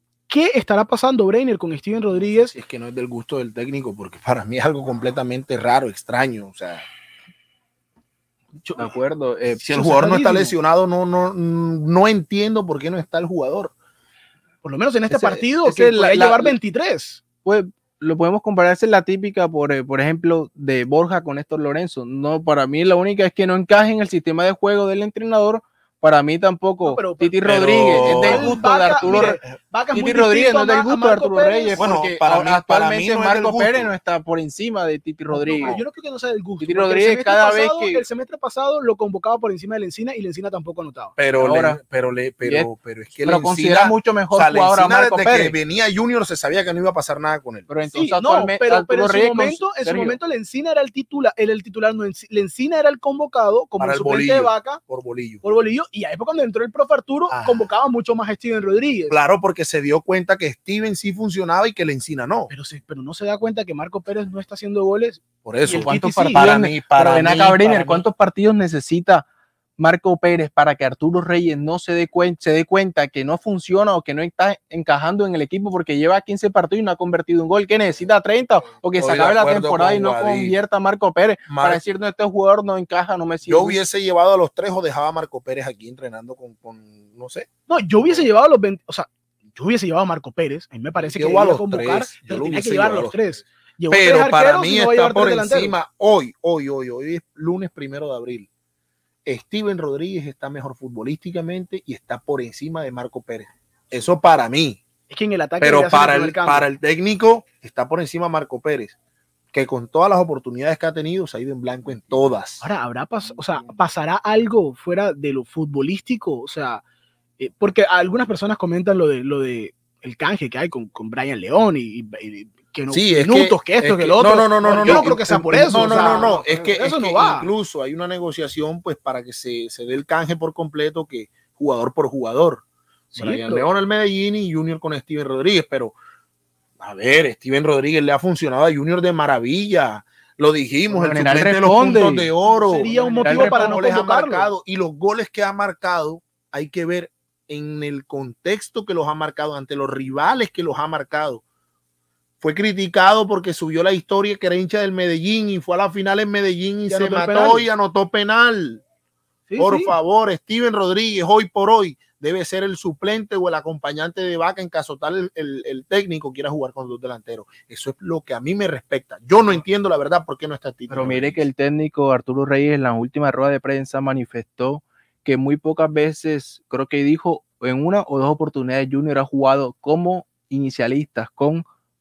¿Qué estará pasando, Brainer, con Steven Rodríguez? Es que no es del gusto del técnico, porque para mí es algo completamente raro, extraño. O sea, de acuerdo. Eh, si el jugador no está lesionado, no, no, no entiendo por qué no está el jugador. Por lo menos en este partido, que puede llevar 23. Pues lo podemos comparar, esa es la típica, por, eh, por ejemplo, de Borja con Néstor Lorenzo. No, para mí la única es que no encaje en el sistema de juego del entrenador para mí tampoco. Titi Rodríguez es del gusto de Arturo Titi Rodríguez no es del gusto de Arturo Reyes. Bueno, para mí, actualmente Marco Pérez no está por encima de Titi Rodríguez. yo no creo que no sea del gusto. Titi Rodríguez cada vez que. El semestre pasado lo convocaba por encima de Lencina y Lencina tampoco anotaba. Pero, Ahora, pero, le, pero, pero es que pero considera mucho mejor jugador a Marco desde que venía Junior se sabía que no iba a pasar nada con él. Pero entonces no, pero, en su momento, en su momento Lencina era el titular, el, el titular no, Lencina era el convocado como el suplente de Vaca por Bolillo. Por Bolillo y ahí cuando entró el profe Arturo ah. convocaba mucho más a Steven Rodríguez. Claro, porque se dio cuenta que Steven sí funcionaba y que Lencina no. Pero, sí, pero no se da cuenta que Marco Pérez no está haciendo goles. Por eso, ¿cuántos para, mí, para, mí, ¿cuántos partidos necesita Marco Pérez para que Arturo Reyes no se dé, cuenta, se dé cuenta que no funciona o que no está encajando en el equipo porque lleva 15 partidos y no ha convertido un gol, que necesita 30 o que se acabe la temporada y no convierta a Marco Pérez para decir no, este jugador no encaja, no me sirve. Yo hubiese llevado a los tres o dejaba a Marco Pérez aquí entrenando con, con no sé. No, yo hubiese llevado a los 20, o sea, yo hubiese llevado a Marco Pérez, a mí me parece que a los convocar, tres, yo tenía que llevar a los tres. pero para mí está por encima, hoy, hoy, hoy, hoy es lunes primero de abril Steven Rodríguez está mejor futbolísticamente y está por encima de Marco Pérez. Eso para mí. Es que en el ataque Pero para el, para el técnico está por encima Marco Pérez, que con todas las oportunidades que ha tenido se ha ido en blanco en todas. Ahora, habrá o sea, pasará algo fuera de lo futbolístico, o sea, eh, porque algunas personas comentan lo de lo de el canje que hay con, con Brian León y, que no, sí, minutos, que, esto, que, lo otro. No, no, no, no. Yo no, creo que sea por eso. No, no, no, no. Es que, eso no va. incluso hay una negociación pues para que se, se dé el canje por completo que jugador por jugador. Sí, León el Medellín y Junior con Steven Rodríguez, pero a ver, Steven Rodríguez le ha funcionado a Junior de maravilla. Lo dijimos, el suplente de los puntos de oro. Sería un motivo para no les ha marcado y los goles que ha marcado hay que ver en el contexto que los ha marcado ante los rivales que los ha marcado fue criticado porque subió la historia que era hincha del Medellín y fue a la final en Medellín y, se mató y anotó penal. por favor, Steven Rodríguez, hoy por hoy, debe ser el suplente o el acompañante de Vaca en caso tal el, técnico quiera jugar con dos delanteros. Eso es lo que a mí me respecta. Yo no entiendo la verdad por qué no está título. Pero mire que el técnico Arturo Reyes en la última rueda de prensa manifestó que muy pocas veces, creo que dijo en una o dos oportunidades Junior ha jugado como inicialistas con